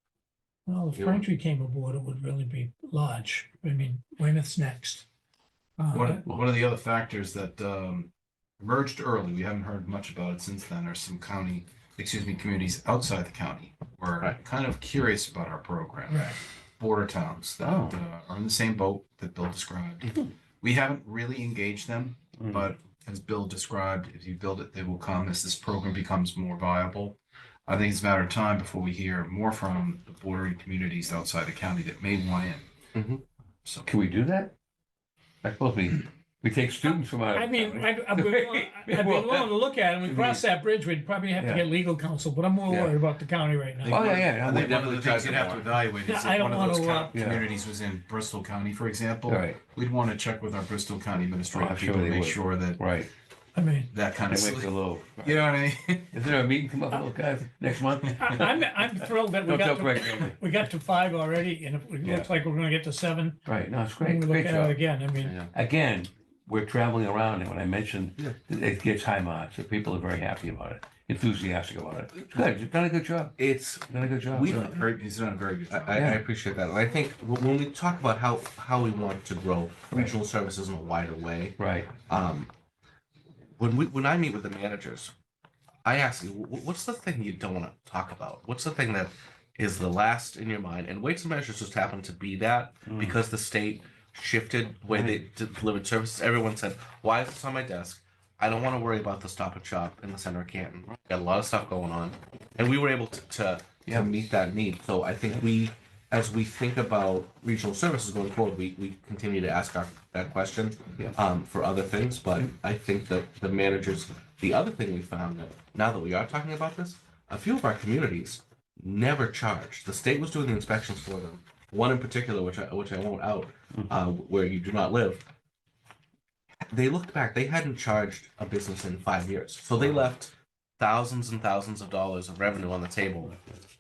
Well, if Yeah. Braintree came aboard, it would really be large. I mean, Weymouth's next. Uh, One, one of the other factors that um, emerged early, we haven't heard much about it since then, are some county, excuse me, communities outside the county who are Right. kind of curious about our program, Right, border towns that Oh. uh, are in the same boat that Bill described. Mhm. We haven't really engaged them, Mm. but as Bill described, if you build it, they will come as this program becomes more viable. I think it's a matter of time before we hear more from the bordering communities outside the county that may want in. Mhm. So. Can we do that? I suppose we, we take students from out. of I mean, town. I'd, I'd be willing, I'd be willing to look at it. When We cross that bridge, we'd probably have to Yeah. get legal counsel, but I'm more Yeah. worried about the county right now. Oh, yeah, yeah. I we think one of definitely the things take you'd have to them evaluate Yeah, is I if one don't of those wanna, uh, coun- Yeah. communities was in Bristol County, for on. example. Right, We'd want to check with our Bristol County Oh, administrative I'm sure people to they make would. sure that right. I mean, that kind That of, makes it a sli- little. you know what I mean? Is there a meeting come up, little guys, next month? I, I'm, I'm thrilled that Uh, we Don't got tell Greg. to, we got to five already and it Yeah. looks like we're gonna get to seven. Right, no, it's When great, we great look at it job. again, I mean, Yeah. Again, we're traveling around and when I mentioned, Yeah. that it gets high marks, so people are very happy about it, enthusiastic about it. It's Good, you've done a good job, It's, you've done a good job. We- Good. Very- He's done a very good I, job. I Yeah. I appreciate that. And I think wh- when we talk about how, how we want to grow regional services in a wider way, Right, um, when we, when I meet with the managers, I ask you, "Wh- wh- what's the thing you don't want to talk about? What's the thing that is the last in your mind? And weights and measures just happen to be that Mm. because the state shifted the way they d- delivered services. Everyone said, why is this on my desk? I don't want to worry about the stop and shop in the center of Canton. Got a lot of stuff going on. And we were able to, to, Yeah. to meet that need. So I think we, as we think about regional services going forward, we, we continue to ask our, that question Yeah. um, for other things. But I think that the managers, the other thing we found that now that we are talking about this, a few of our communities never charged. The state was doing the inspections for them. One in particular, which I which I won't out, uh, where you do not live. They looked back. They hadn't charged a business in five years, so they left thousands and thousands of dollars of revenue on the table